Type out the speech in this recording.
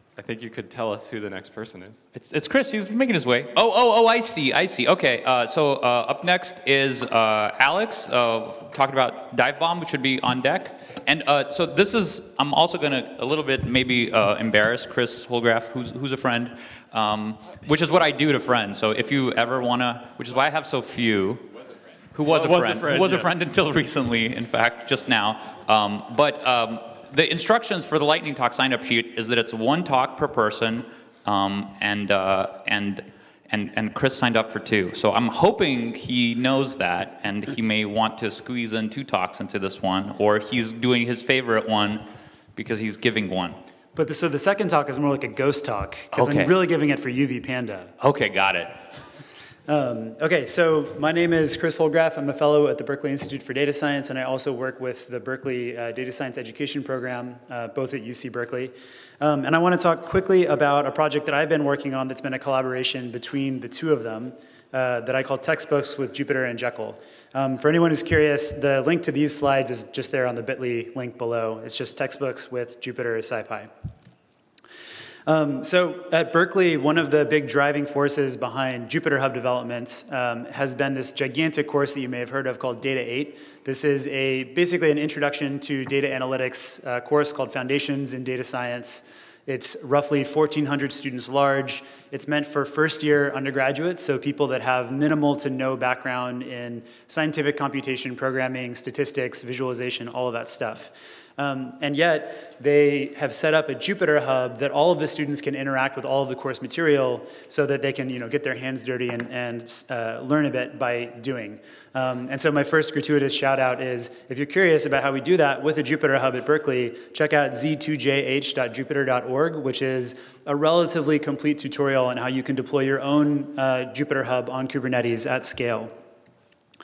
I think you could tell us who the next person is. It's, it's Chris. He's making his way. Oh, oh, oh, I see. I see. Okay. Uh, so uh, up next is uh, Alex uh, talking about Dive Bomb, which should be on deck. And uh, so this is, I'm also going to a little bit maybe uh, embarrass Chris Holdgraf, who's, who's a friend, um, which is what I do to friends. So if you ever want to, which is why I have so few. Who was, well, a, friend, was a friend? Who was yeah. a friend until recently, in fact, just now. Um, but um, the instructions for the lightning talk sign up sheet is that it's one talk per person um, and, uh, and, and, and Chris signed up for two. So I'm hoping he knows that and he may want to squeeze in two talks into this one or he's doing his favorite one because he's giving one. But the, so the second talk is more like a ghost talk because Okay. I'm really giving it for Yuvi Panda. Okay, got it. Um, okay, so my name is Chris Holdgraf. I'm a fellow at the Berkeley Institute for Data Science, and I also work with the Berkeley uh, Data Science Education Program, uh, both at UC Berkeley. Um, and I want to talk quickly about a project that I've been working on that's been a collaboration between the two of them uh, that I call Textbooks with Jupyter and Jekyll. Um, for anyone who's curious, the link to these slides is just there on the bit.ly link below. It's just textbooks with Jupyter and SciPy. Um, so at Berkeley, one of the big driving forces behind Jupyter Hub development um, has been this gigantic course that you may have heard of called Data 8. This is a basically an introduction to data analytics uh, course called Foundations in Data Science. It's roughly 1,400 students large. It's meant for first year undergraduates, so people that have minimal to no background in scientific computation, programming, statistics, visualization, all of that stuff. Um, and yet, they have set up a Jupyter Hub that all of the students can interact with all of the course material so that they can you know, get their hands dirty and, and uh, learn a bit by doing. Um, and so my first gratuitous shout out is, if you're curious about how we do that with a Jupyter Hub at Berkeley, check out z2jh.jupyter.org, which is a relatively complete tutorial on how you can deploy your own uh, Jupyter Hub on Kubernetes at scale.